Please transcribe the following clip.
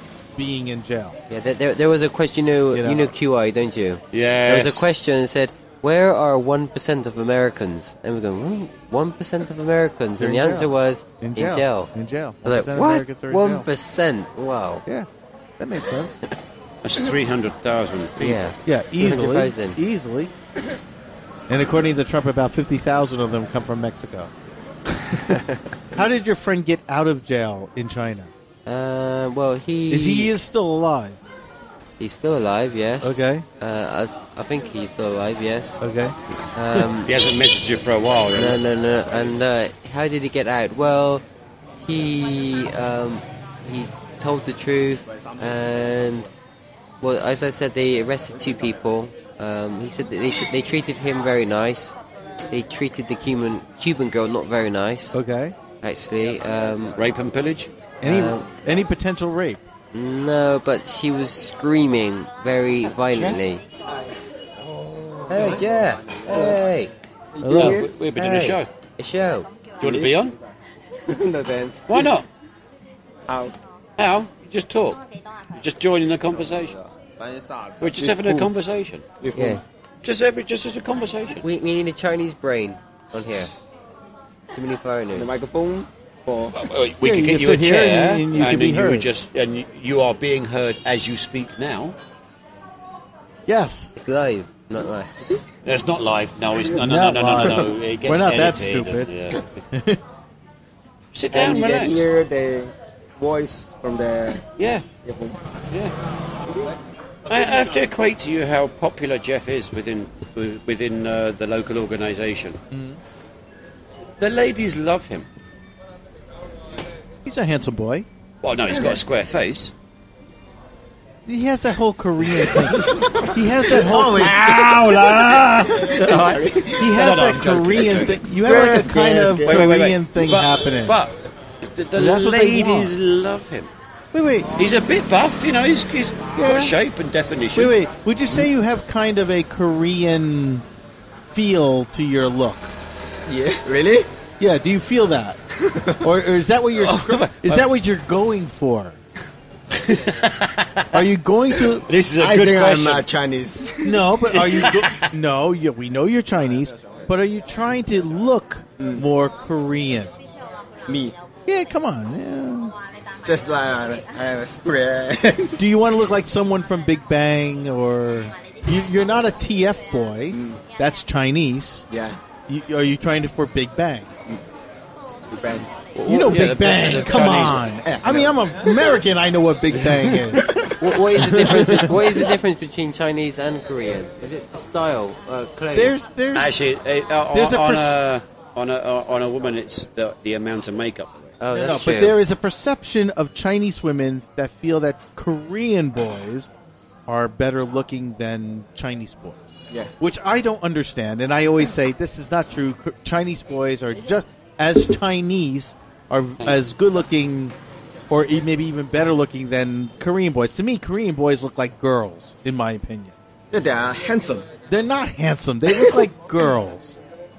being in jail. Yeah, there, there, there was a question, you know, You you know, know. QI, don't you? Yes. There was a question that said, where are 1% of Americans? And we're going, "Hmm, 1% of Americans? They're And in the answer jail. was, In jail. In jail. I was 1% like, of what? Americans are in jail." 1%? Wow. Yeah, that makes sense. That's three hundred thousand. Yeah. Yeah, easily, 100,000. easily. And according to Trump, about fifty thousand of them come from Mexico. How did your friend get out of jail in China? Uh, well, he Is he is still alive? he's still alive, yes. Okay. Uh, I, I think he's still alive, yes. Okay. Um, He hasn't messaged you for a while. Really. No, no, no. And uh, how did he get out? Well, he um, he told the truth, and well, as I said, they arrested two people. Um, he said that they they treated him very nice. They treated the Cuban Cuban girl not very nice, Okay. actually. Um, Rape and pillage. Any Uh, any potential rape? no, but she was screaming very violently. Hey, Jeff! Hey, Hello. Yeah, we- we've been doing a Hey. show. a show. Do you want to be on? no thanks. Why not? Ow. How? You Just talk. You Just join in the conversation. 咱就下去。 We're just having a conversation. Yeah. Just every, just as a conversation. We, we need a Chinese brain on here. Too many The foreigners. microphone for Well, we Yeah, could you get can you a sit here chair, and- and you can and be then you heard. would just and you are being heard as you speak now. Yes. It's live, not live. It's not live. No, it's no, no, no, Not no, no, no, live. no. It gets We're not that edited and, yeah. Sit down, and you relax. can hear the voice from the Yeah, earphone. yeah. I I have to equate to you how popular Jeff is within wi- within uh, the local organisation. Mm. The ladies love him. He's a handsome boy. Well, no, he's got a square face. He has that whole Korean thing. he has that whole. Always. He No, no, has no, I'm that joking, Korean I'm joking. thing. You have like a Yes, kind yes, of yes. Wait, wait, wait, wait. Korean thing But- happening. But the, the That's what they ladies want. love him. wait, wait, He's a bit buff, you know. He's, he's Yeah. got shape and definition. wait, wait. Would you say you have kind of a Korean feel to your look? Yeah, really? Yeah. Do you feel that, or, or is that what Oh, you're? Is that what you're going for? are you going to? This is a I good think question. I'm not Chinese. No, but are you? Go- no, yeah, we know you're Chinese, but are you trying to look more Korean? Me, Yeah, come on. just like uh, I have a square. yeah. Do you want to look like someone from Big Bang or you, you're not a TF boy? That's Chinese. yeah, You, are you trying to for Big Bang? you bang. You know yeah, the- Big Bang. the come Chinese- on. I mean, I'm American. I know what Big Bang is. What, what is the difference? be- what is the difference between Chinese and Korean? Is it the style, uh, clothes? There's there's Actually, eh, uh, There's on, a on pers- a on a uh, on a woman, it's the, the amount of makeup. no, oh, that's no, true. but there is a perception of Chinese women that feel that Korean boys are better looking than Chinese boys. Yeah. Which I don't understand, and I always say this is not true. Co- Chinese boys are just as Chinese are as good looking, or e- maybe even better looking than Korean boys. To me, Korean boys look like girls, in my opinion. Yeah, they are handsome. They're not handsome. They look like girls.